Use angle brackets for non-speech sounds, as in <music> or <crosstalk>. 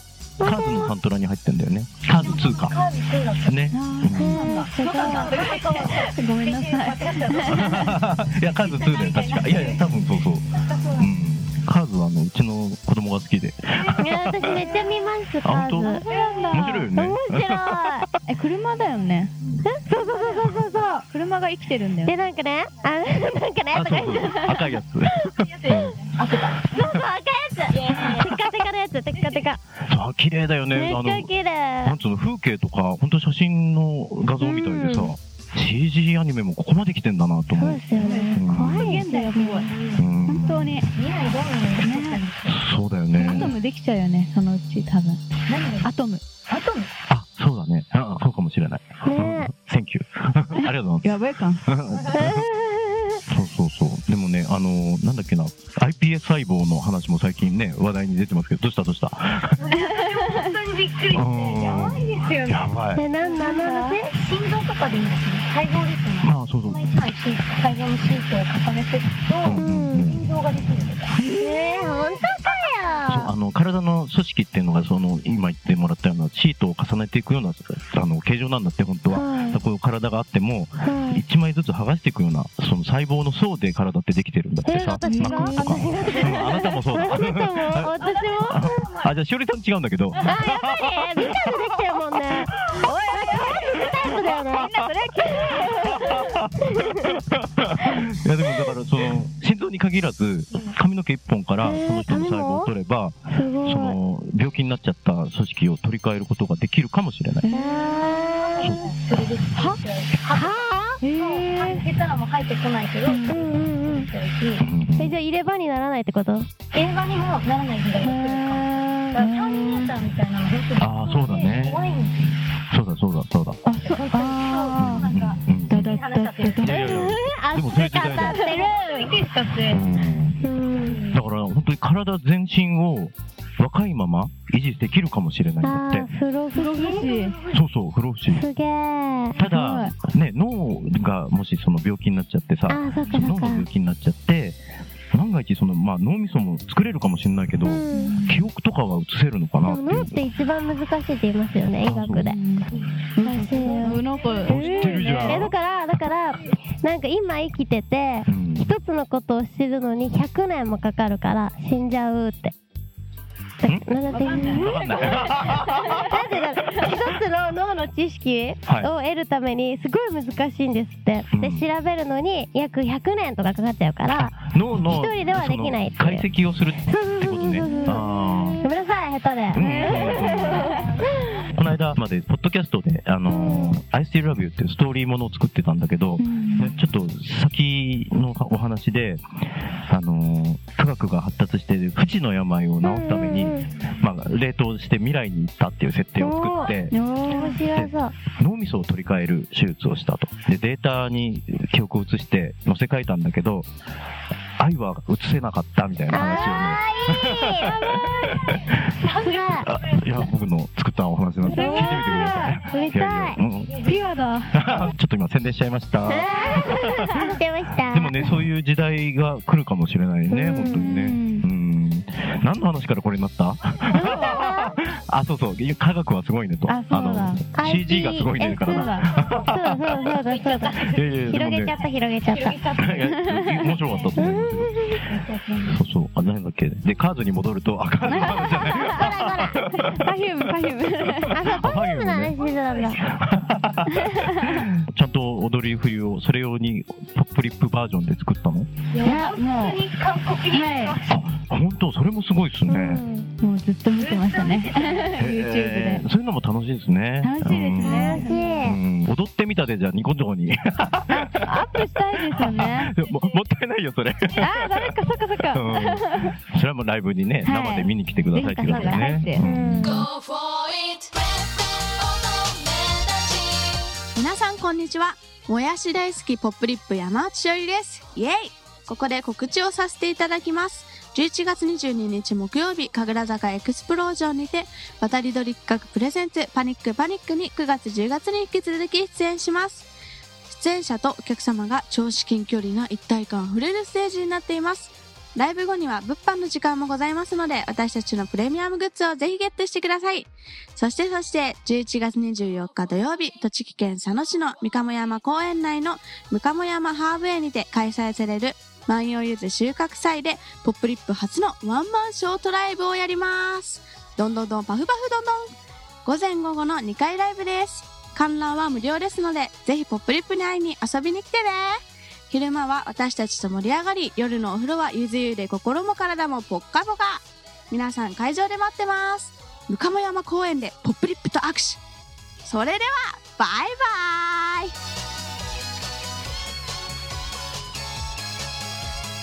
カーズのサントラに入ってんだよね。カーズ2か。カービィだっね。あ、うんすごい。うんごめんなさい。いや、カーズ2だよ、確か。いやいや、多分そうそう。うん。カーズはあの、うちの子供が好きで。いや、私めっちゃ見ます、カあーズ。本面そうなんだ面 <laughs> 白いよね。白い。え、車だよね。そうそうそうそうそう。車が生きてるんだよで、。なんかね、 <laughs> あ、なんかね、あ、とかそう言そって、う。赤いやつ。そうそう、赤いやつ。 <laughs> テッカテカのやつ、テッカテカ。そう、綺麗だよめね。あっちゃの、綺な麗ん。つうの、風景とか、本当写真の画像みたいでさう、 CG アニメもここまで来てんだなとそう思うで。すよね。 <laughs> うん怖い現代はすごい。うん本当。に。ね。そうだよアトね。ムできちゃうよね。そのうち多分。アトム。あ、そうだね。あそうかもしれない。ね <laughs> Thank you. ありがとうございます。やばいか。そうそうそう。でもね、あのーなんだっけな、iPS 細胞の話も最近ね、話題に出てますけど、どうしたどうした本当にびっくりして、やばいですよね。やばい。え、なんなんなんで心臓とかでいいんですね。細胞ですね。まあ、そうそう。一枚一枚細胞の神経を重ねていくうと、んうんうん心臓ができるんです。えー、本そう当あの体の組織っていうのがその今言ってもらったようなシートを重ねていくようなあの形状なんだって本当かよ。は、はいそこを体があってもはい一枚ずつ剥がしていくようなその細胞の層で体ってできてるんだってえ、さ、私がなんかとか、私がうんあなたもそうだ私も、私も。あじゃあしおりさん違うんだけどあ、やっぱり、みんなでできてるもんね。俺、なんか、タイプだよだよね。みんなそれいやでもだからその心臓に限らず髪の毛一本からえーその人の細胞を取れば、すごいそ。の病気になっちゃった組織を取り替えることができるかもしれない。えーそれです。はは入えってたらもう入ってこないけど、ううんんぁ。うんうんうん。えじゃあ入れ歯にならないってこと？へ映画にもならないんだよ。だからターミネーターみたいなの本当にあーそうだね怖いんですそうだそうだそうだ。あそうあなんかうんうんーだだだだだいやいやいやあでもそういう時代だ熱くよ。びっくりしちゃってうんうん。だから本当に体全身を若いまま維持できるかもしれないんあだっー、フロフロもして。そうそう不老不死。すげえ。あただね脳がもしその病気になっちゃってさ、ー、そっかそ脳っのか。病気になっちゃって万が一そのまあ脳みそも作れるかもしれないけど、うん。記憶とかは移せるのかでなもってい脳うっ。て一番難しいって言いますよね、医学で。うのこ知ってるじゃんえだからだからなんか今生きててうん一つのことを知るのに100年もかかるから死んじゃうって。だなんだってわかんない。なんでだろう一つの脳の知識はいを得るためにすごい難しいんですって、うでん調べるのに約100年とかかかっちゃうから <laughs> 脳の一人ではできないってその解析をするっそうそうてそこうとそうねそう。あごめんなさい下手で、ーうんこの間までポッドキャストで「あのー I Still Love You」っていうストーリーものを作ってたんだけど、ねちょっと先のお話で、あのー科学が発達して不治の病を治すために、うんうんうんまあ、冷凍して未来に行ったっていう設定を作って面白そう脳みそを取り替える手術をしたとでデータに記憶を移して載せ替えたんだけど愛は移せなかったみたいな話をねあーいいやばあいや僕の作ったお話なんで聞いてみてください。い見いやいや、うたいん、ちピュアだょっと今宣伝 <laughs> しちゃいました。知ってましたでもね、そういう時代が来るかもしれないね、うん本当にね。うん。何の話からこれになった？あ、そうそう。科学はすごいねと。あそうだの CG がすごいねからな。そうだそうだそう <laughs> だそうだいやいやいや広げちゃった広げちゃった広げちゃっでもねいや面白かった <laughs> と思うんだけど。そうそう。あ、なんだっけ。で、カーズに戻ると、あ、カーズの話じゃない。パフュームパフュームあそうパフュームの話してたんだちゃんと踊り冬をそれ用にポップリップバージョンで作ったの？いやもに韓国うにはあ、本当それもすごいですね。うんいもうずっと見てましたね YouTube でえーそういうのも楽しいですね。楽しいですね楽しういん。うん踊ってみたでじゃあニコ動 <laughs> にアップしたいですよねももったいないよそれ、うんああダメかそっかそっかそれはもうライブにねはい生で見に来てくださいってことでぜひね、生ううんん Go for it 皆さんこんにちはもやし大好きポップリップ山内しおりですイエイここで告知をさせていただきます11月22日木曜日神楽坂エクスプロージョンにて渡り鳥企画プレゼンツパニックパニックに9月10月に引き続き出演します出演者とお客様が超至近距離な一体感あふれるステージになっていますライブ後には物販の時間もございますので私たちのプレミアムグッズをぜひゲットしてくださいそしてそして、11月24日土曜日、栃木県佐野市の三鴨山公園内の三鴨山ハーブ園にて開催される万葉ゆず収穫祭で、ポップリップ初のワンマンショートライブをやります。どんどんどんパフパフどんどん午前午後の2回ライブです。観覧は無料ですので、ぜひポップリップに会いに遊びに来てね昼間は私たちと盛り上がり、夜のお風呂はゆずゆで心も体もぽっかぽか皆さん会場で待ってます向鴨山公園でポップリップと握手それではバイバイ